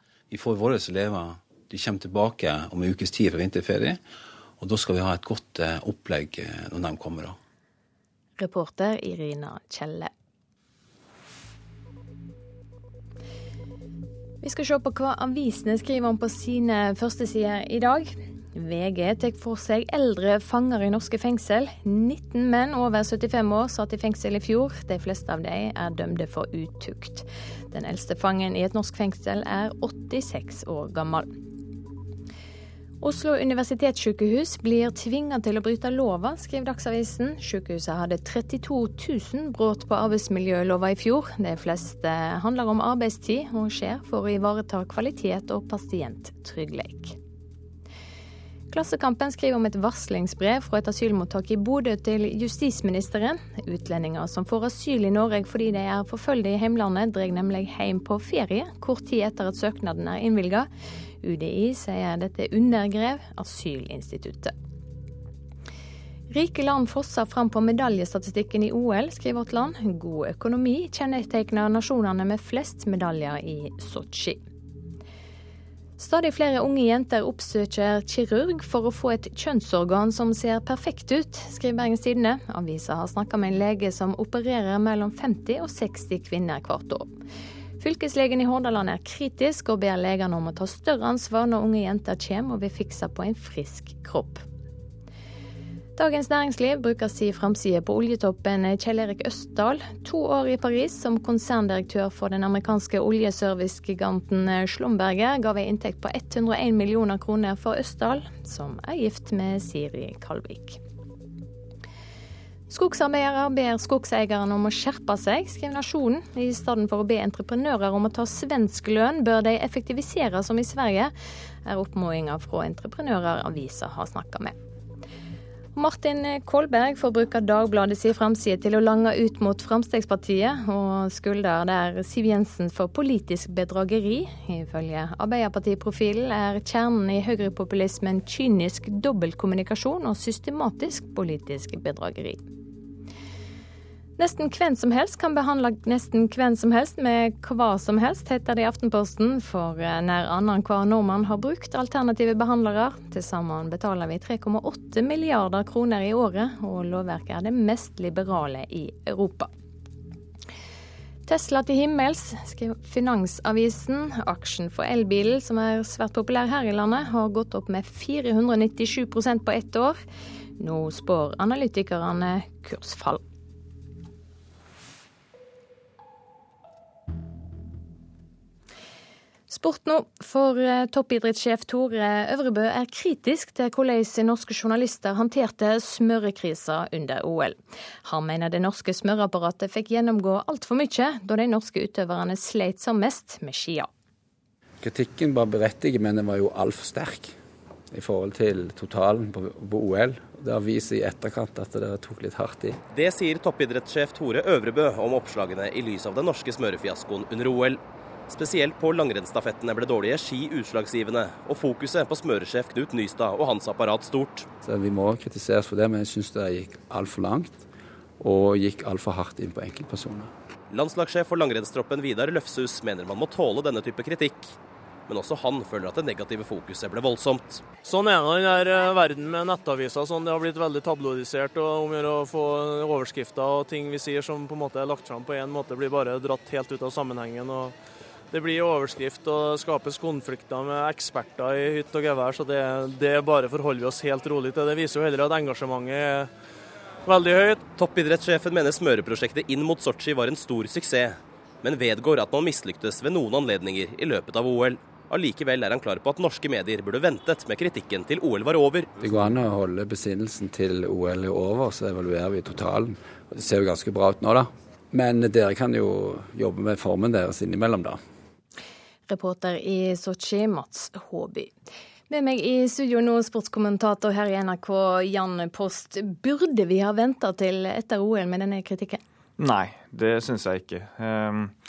Vi får våre elever de kommer tilbake om en ukes tid fra vinterferie. Og da skal vi ha et godt eh, opplegg eh, når de kommer. Reporter Irina Kjelle. Vi skal se på hva avisene skriver om på sine førstesider i dag. VG tar for seg eldre fanger i norske fengsel. 19 menn over 75 år satt i fengsel i fjor. De fleste av dem er dømte for utukt. Den eldste fangen i et norsk fengsel er 86 år gammel. Oslo universitetssykehus blir tvinga til å bryte lova, skriver Dagsavisen. Sykehuset hadde 32 000 brudd på arbeidsmiljølova i fjor. De fleste handler om arbeidstid, og skjer for å ivareta kvalitet og pasienttrygghet. Klassekampen skriver om et varslingsbrev fra et asylmottak i Bodø til justisministeren. Utlendinger som får asyl i Norge fordi de er forfølgte i heimlandet, drar nemlig hjem på ferie kort tid etter at søknaden er innvilga. UDI sier dette undergrev asylinstituttet. Rike land fosser fram på medaljestatistikken i OL, skriver Vårt Land. God økonomi kjennetegner nasjonene med flest medaljer i Sotsji. Stadig flere unge jenter oppsøker kirurg for å få et kjønnsorgan som ser perfekt ut, skriver Bergens Tidende. Avisa har snakka med en lege som opererer mellom 50 og 60 kvinner hvert år. Fylkeslegen i Hordaland er kritisk og ber legene om å ta større ansvar når unge jenter kommer og vil fikse på en frisk kropp. Dagens Næringsliv bruker si framside på oljetoppen Kjell Erik Østdal. To år i Paris som konserndirektør for den amerikanske oljeservicegiganten Slumberger ga en inntekt på 101 millioner kroner for Østdal, som er gift med Siri Kalvik. Skogsarbeidere ber skogseierne om å skjerpe seg, skriver Nasjonen. I stedet for å be entreprenører om å ta svensk lønn, bør de effektivisere som i Sverige, er oppfordringa fra entreprenører avisa har snakka med. Martin Kolberg får bruke Dagbladet sin framside til å lange ut mot Fremskrittspartiet, og skulder der Siv Jensen for politisk bedrageri. Ifølge Arbeiderpartiprofilen er kjernen i høyrepopulismen kynisk dobbeltkommunikasjon og systematisk politisk bedrageri. Nesten hvem som helst kan behandle nesten hvem som helst med hva som helst, heter det i Aftenposten. For eh, nær annenhver nordmann har brukt alternative behandlere. Til sammen betaler vi 3,8 milliarder kroner i året, og lovverket er det mest liberale i Europa. Tesla til himmels, skriver Finansavisen. Aksjen for elbilen, som er svært populær her i landet, har gått opp med 497% på ett år. Nå spår analytikerne kursfall. Sport nå, for eh, toppidrettssjef Tore Øvrebø er kritisk til hvordan norske journalister håndterte smørekrisa under OL. Han mener det norske smøreapparatet fikk gjennomgå altfor mye da de norske utøverne sleit som mest med skia. Kritikken var berettiget, men den var jo altfor sterk. i forhold til totalen på, på OL. Det har vist i etterkant at det tok litt hardt i. Det sier toppidrettssjef Tore Øvrebø om oppslagene i lys av den norske smørefiaskoen under OL. Spesielt på langrennsstafettene ble dårlige ski utslagsgivende, og fokuset på smøresjef Knut Nystad og hans apparat stort. Så Vi må kritiseres for det, men jeg syns det gikk altfor langt, og gikk altfor hardt inn på enkeltpersoner. Landslagssjef for langrennstroppen Vidar Løfshus mener man må tåle denne type kritikk. Men også han føler at det negative fokuset ble voldsomt. Sånn er den i denne verden med nettaviser. Sånn, det har blitt veldig tabloidisert. og Om å få overskrifter og ting vi sier som på en måte er lagt fram på én måte, blir bare dratt helt ut av sammenhengen. og det blir overskrift og skapes konflikter med eksperter i hytt og gevær, så det, det bare forholder vi oss helt rolig til. Det viser jo heller at engasjementet er veldig høyt. Toppidrettssjefen mener smøreprosjektet inn mot Sotsji var en stor suksess, men vedgår at man mislyktes ved noen anledninger i løpet av OL. Allikevel er han klar på at norske medier burde ventet med kritikken til OL var over. Det går an å holde besinnelsen til OL er over, så evaluerer vi totalen. Det ser jo ganske bra ut nå, da. Men dere kan jo jobbe med formen deres innimellom, da. Reporter i Sotsji, Mats Håby. Med meg i studio nå, sportskommentator her i NRK, Jan Post. Burde vi ha venta til etter OL med denne kritikken? Nei, det syns jeg ikke. Ehm,